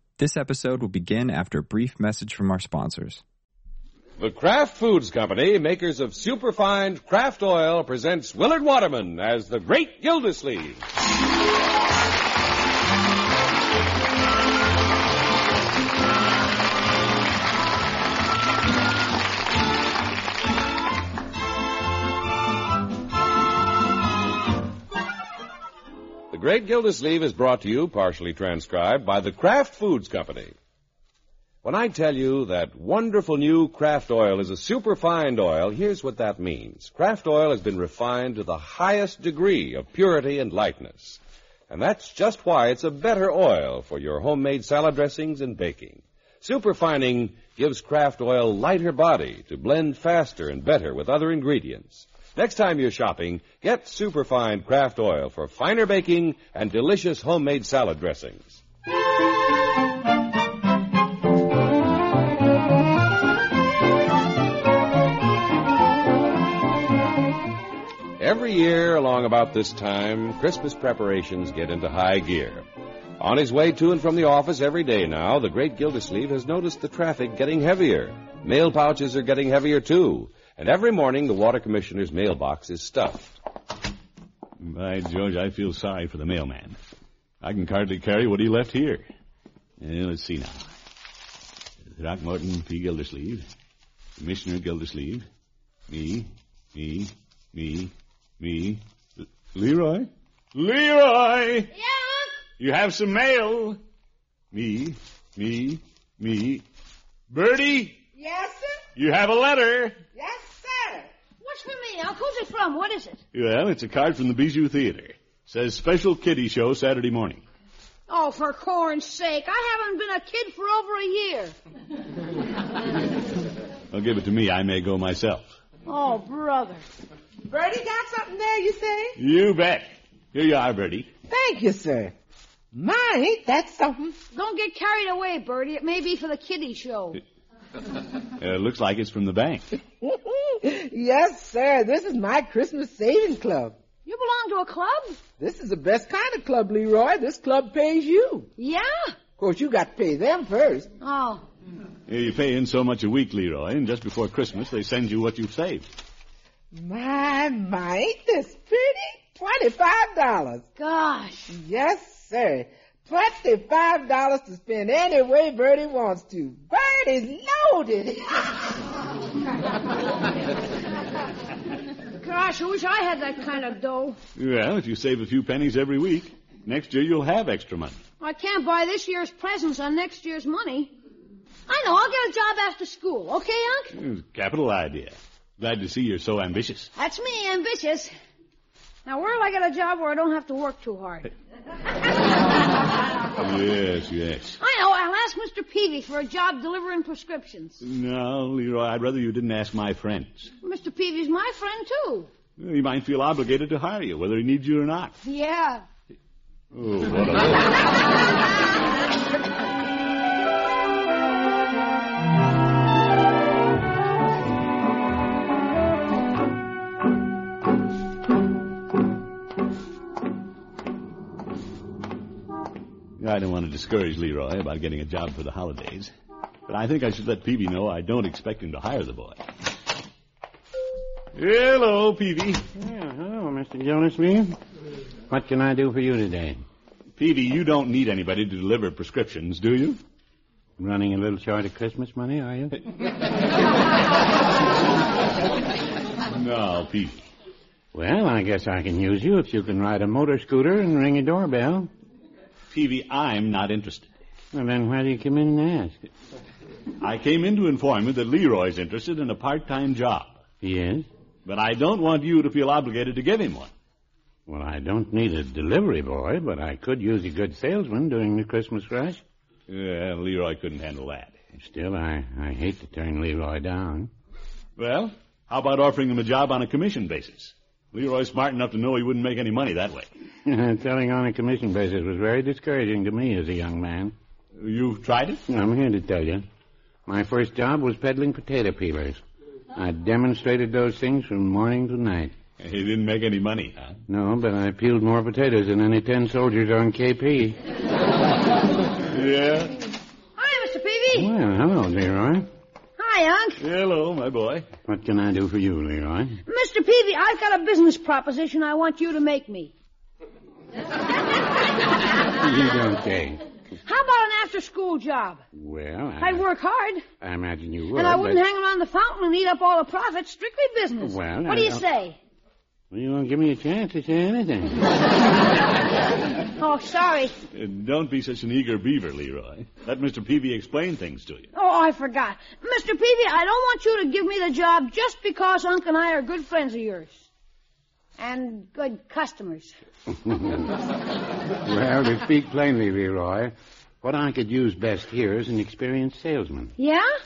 This episode will begin after a brief message from our sponsors. The Kraft Foods Company, makers of superfine Kraft Oil, presents Willard Waterman as the Great Gildersleeve. The Great Gildersleeve is brought to you, partially transcribed, by the Kraft Foods Company. When I tell you that wonderful new Kraft oil is a superfine oil, here's what that means. Kraft oil has been refined to the highest degree of purity and lightness. And that's just why it's a better oil for your homemade salad dressings and baking. Superfining gives Kraft oil lighter body to blend faster and better with other ingredients. Next time you're shopping, get superfine Kraft oil for finer baking and delicious homemade salad dressings. Every year, along about this time, Christmas preparations get into high gear. On his way to and from the office every day now, the great Gildersleeve has noticed the traffic getting heavier. Mail pouches are getting heavier, too. And every morning, the water commissioner's mailbox is stuffed. By George, I feel sorry for the mailman. I can hardly carry what he left here. Eh, let's see now. Throckmorton P. Gildersleeve. Commissioner Gildersleeve. Me. Me. Me. Me. L- Leroy? Leroy! Yeah, Unc. You have some mail. Me. Me. Me. Bertie, Yes, sir. you have a letter. Yes, sir. What's for me, Unc? Who's it from? What is it? Well, it's a card from the Bijou Theater. Says special kiddie show Saturday morning. Oh, for corn's sake! I haven't been a kid for over a year. Well, give it to me. I may go myself. Oh, brother. Bertie got something there, you say? You bet. Here you are, Bertie. Thank you, sir. My, ain't that something? Don't get carried away, Bertie. It may be for the kiddie show. Uh, looks like it's from the bank. yes, sir. This is my Christmas saving club. You belong to a club? This is the best kind of club, Leroy. This club pays you. Yeah? Of course, you got to pay them first. Oh. Uh, You pay in so much a week, Leroy, and just before Christmas they send you what you've saved. My, my, ain't this pretty? Twenty-five dollars. Gosh. Yes, sir. Twenty-five dollars to spend any way Bertie wants to. Bertie's loaded. Gosh, I wish I had that kind of dough. Well, if you save a few pennies every week, next year you'll have extra money. I can't buy this year's presents on next year's money. I know, I'll get a job after school, okay, Unc? It's a Hmm, Capital idea. Glad to see you're so ambitious. That's me, ambitious. Now, where'll I get a job where I don't have to work too hard? Yes, yes. I know. I'll ask Mr. Peavy for a job delivering prescriptions. No, Leroy, I'd rather you didn't ask my friends. Mr. Peavy's my friend, too. He might feel obligated to hire you, whether he needs you or not. Yeah. Oh, what a... I don't want to discourage Leroy about getting a job for the holidays, but I think I should let Peavy know I don't expect him to hire the boy. Hello, Peavy. Yeah, hello, Mr. Gildersleeve. What can I do for you today? Peavy, you don't need anybody to deliver prescriptions, do you? Running a little short of Christmas money, are you? No, Peavy. Well, I guess I can use you if you can ride a motor scooter and ring a doorbell. Peavy, I'm not interested. Well, then why do you come in and ask? I came in to inform you that Leroy's interested in a part-time job, Yes? but I don't want you to feel obligated to give him one. Well, I don't need a delivery boy, but I could use a good salesman during the Christmas rush. Yeah, Leroy couldn't handle that. Still, I, I hate to turn Leroy down. Well, how about offering him a job on a commission basis? Leroy's smart enough to know he wouldn't make any money that way. Selling on a commission basis was very discouraging to me as a young man. You've tried it? I'm here to tell you. My first job was peddling potato peelers. I demonstrated those things from morning to night. He didn't make any money, huh? No, but I peeled more potatoes than any ten soldiers on KP. Yeah. Hi, Mr. Peavy. Well, hello, Leroy. Hi, Unc. Hello, my boy. What can I do for you, Leroy? Mr. Peavy, I've got a business proposition I want you to make me. You don't think. How about an after-school job? Well, I, I'd work hard, I imagine you would. and I wouldn't but hang around the fountain and eat up all the profits. Strictly business. Well, what do you I- say? You won't give me a chance to say anything. Oh, sorry. Uh, don't be such an eager beaver, Leroy. Let Mr. Peavy explain things to you. Oh, I forgot. Mr. Peavy, I don't want you to give me the job just because Unc and I are good friends of yours. And good customers. well, to speak plainly, Leroy, what I could use best here is an experienced salesman. Yeah?